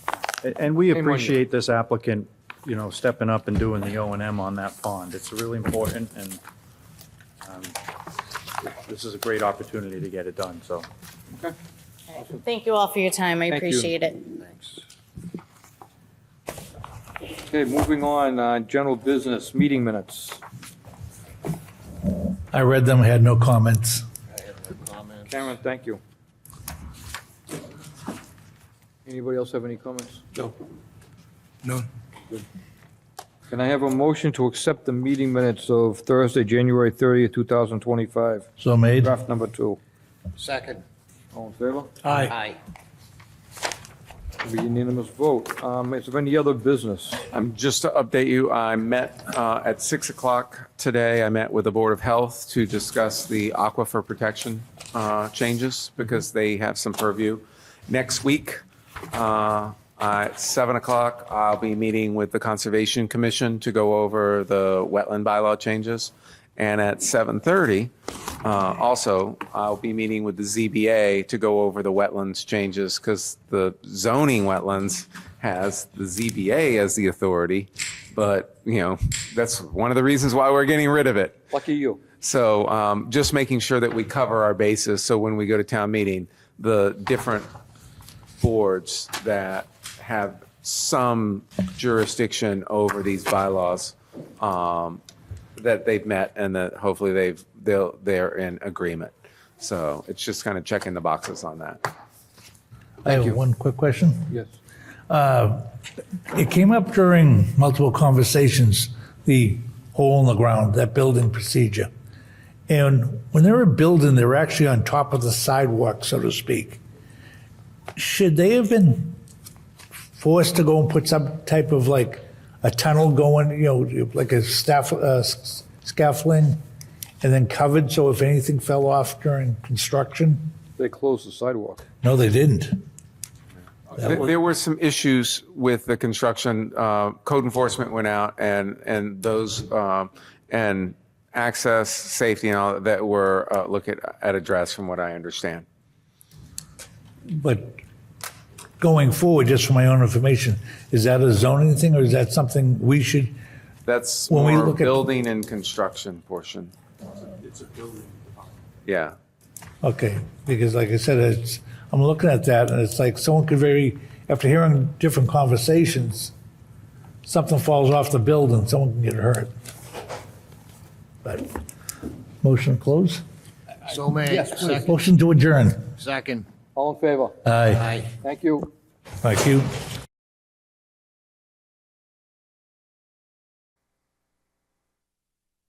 A- And we Hey, Monique. appreciate this applicant, you know, stepping up and doing the O and M on that pond. It's really important, and um, this is a great opportunity to get it done, so. All right. Thank you all for your time. I Thank you. appreciate it. Thanks. Okay, moving on, uh, general business, meeting minutes. I read them, I had no comments. Cameron, thank you. Anybody else have any comments? No. No. Can I have a motion to accept the meeting minutes of Thursday, January 30th, 2025, So made? draft number two? Second. All in favor? Aye. Aye. It'll be unanimous vote. Um, Is there any other business? Um, Just to update you, I met uh, at 6 o'clock today, I met with the Board of Health to discuss the aquifer protection uh, changes because they have some purview. Next week, uh, at 7 o'clock, I'll be meeting with the Conservation Commission to go over the wetland bylaw changes. And at 7:30, uh, also, I'll be meeting with the ZBA to go over the wetlands changes because the zoning wetlands has the ZBA as the authority. But, you know, that's one of the reasons why we're getting rid of it. Lucky you. So um, just making sure that we cover our bases, so when we go to town meeting, the different boards that have some jurisdiction over these bylaws, um, that they've met and that hopefully they've, they'll, they're in agreement. So it's just kind of checking the boxes on that. I have one quick question. Yes. It came up during multiple conversations, the hole in the ground, that building procedure. And when they were building, they were actually on top of the sidewalk, so to speak. Should they have been forced to go and put some type of like a tunnel going, you know, like a staff, uh, s- scaffolding? And then covered, so if anything fell off during construction? They closed the sidewalk. No, they didn't. There there were some issues with the construction. Uh, Code enforcement went out and, and those, um, and access, safety and all that were, uh, look at, at address from what I understand. But going forward, just for my own information, is that a zoning thing or is that something we should? That's When we more look at- building and construction portion. Yeah. Okay, because like I said, it's, I'm looking at that and it's like someone could very, after hearing different conversations, something falls off the building, someone can get hurt. But, motion to close? So made. Second. Motion to adjourn. Second. All in favor? Aye. Aye. Thank you. Thank you.